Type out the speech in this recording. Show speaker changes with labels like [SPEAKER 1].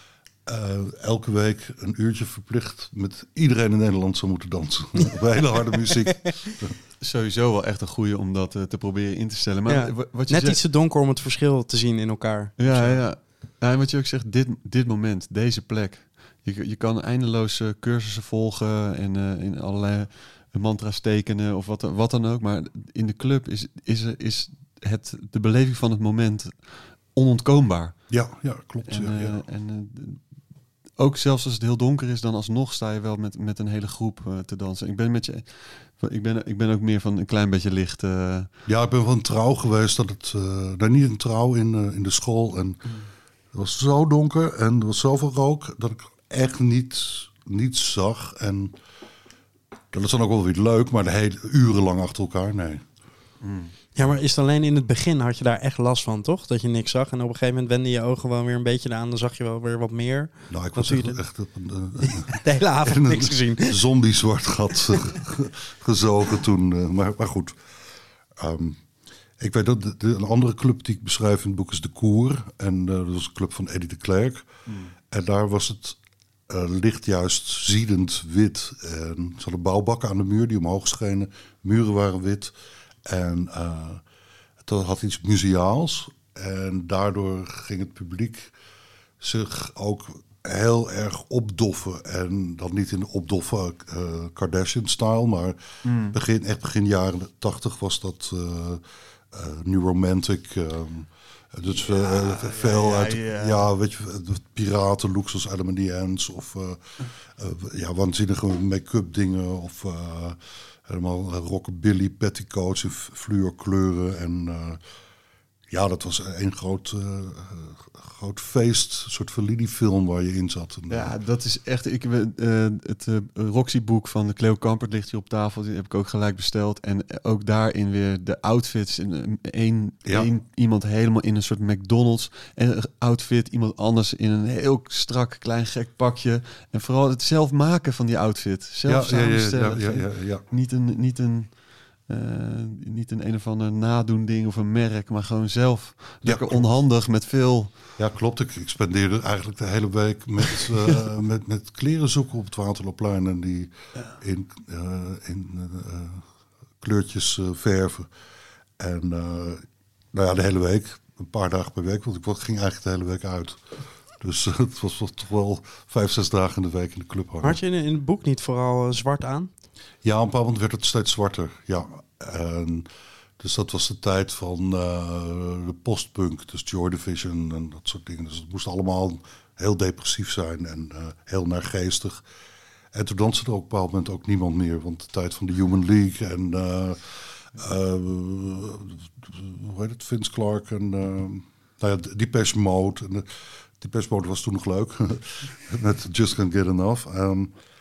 [SPEAKER 1] uh, elke week een uurtje verplicht met iedereen in Nederland zou moeten dansen. Op hele harde muziek.
[SPEAKER 2] Sowieso wel echt een goede om dat uh, te proberen in te stellen. Maar
[SPEAKER 3] ja, wat je Net iets te donker om het verschil te zien in elkaar.
[SPEAKER 2] Ja, ja. Ja. En wat je ook zegt, dit, dit moment, deze plek. Je, je kan eindeloze cursussen volgen en uh, in allerlei mantra's tekenen of wat, wat dan ook. Maar in de club is, is, is het, de beleving van het moment onontkoombaar.
[SPEAKER 1] Ja, ja klopt.
[SPEAKER 2] En,
[SPEAKER 1] ja, ja.
[SPEAKER 2] Eh, en uh, ook zelfs als het heel donker is, dan alsnog sta je wel met, met een hele groep uh, te dansen. Ik ben met je. Ik ben, ik ben ook meer van een klein beetje licht.
[SPEAKER 1] Ja, ik ben van trouw geweest dat het. daar niet een trouw in, in de school. En mm. Het was zo donker en er was zoveel rook dat ik echt niet, niets zag. En dat is dan ook wel weer leuk, maar de hele urenlang achter elkaar, nee.
[SPEAKER 3] Mm. Ja, maar is het alleen in het begin had je daar echt last van, toch? Dat je niks zag en op een gegeven moment wenden je ogen wel weer een beetje aan, dan zag je wel weer wat meer.
[SPEAKER 1] Nou, ik was echt, echt op een,
[SPEAKER 3] de hele avond niks gezien.
[SPEAKER 1] Zombie zwart gat gezogen toen, uh, maar, maar goed. Um, ik weet dat de, de, een andere club die ik beschrijf in het boek is de Koer. En uh, dat was een club van Eddie de Klerk. Mm. En daar was het uh, licht juist ziedend wit. En ze hadden bouwbakken aan de muur die omhoog schenen. Muren waren wit. En uh, het had iets museaals. En daardoor ging het publiek zich ook heel erg opdoffen. En dan niet in de opdoffen uh, Kardashian-style, maar mm. begin, echt begin jaren tachtig was dat New Romantic. Um, dus ja, uh, veel ja, uit, ja, weet je, piraten, zoals Adam and the Ants, of uh, ja, waanzinnige make-up dingen, of helemaal rockabilly petticoats in fluorkleuren en ja, dat was een groot, uh, groot feest, een soort Fellini-film waar je in zat.
[SPEAKER 2] Ja, dat is echt. Ik, uh, het uh, Roxy-boek van de Cleo Kampert ligt hier op tafel. Die heb ik ook gelijk besteld. En ook daarin weer de outfits. In één, ja. iemand helemaal in een soort McDonald's en outfit. Iemand anders in een heel strak, klein, gek pakje. En vooral het zelf maken van die outfit. Zelf ja, samenstellen. Ja, ja, ja, Niet een. Niet een uh, niet een een of ander nadoen ding of een merk, maar gewoon zelf lekker onhandig met veel.
[SPEAKER 1] Ja, klopt. Ik, ik spendeerde eigenlijk de hele week met, uh, met, met kleren zoeken op het Waterloopplein en die in, uh, in kleurtjes verven. En nou ja, de hele week, een paar dagen per week, want ik ging eigenlijk de hele week uit. Dus het was toch wel vijf, zes dagen in de week in de club hangen.
[SPEAKER 3] Had je in, in het boek niet vooral zwart aan?
[SPEAKER 1] Ja, op een moment werd het steeds zwarter. Ja. Dus dat was de tijd van de postpunk, dus Joy Division en dat soort dingen. Dus het moest allemaal heel depressief zijn en heel naargeestig. En toen danste er ook op een bepaald moment ook niemand meer. Want de tijd van de Human League en uh, hoe heet het, Vince Clark en nou ja, Depeche Mode. Depeche Mode was toen nog leuk, met Just Can't Get Enough. Um,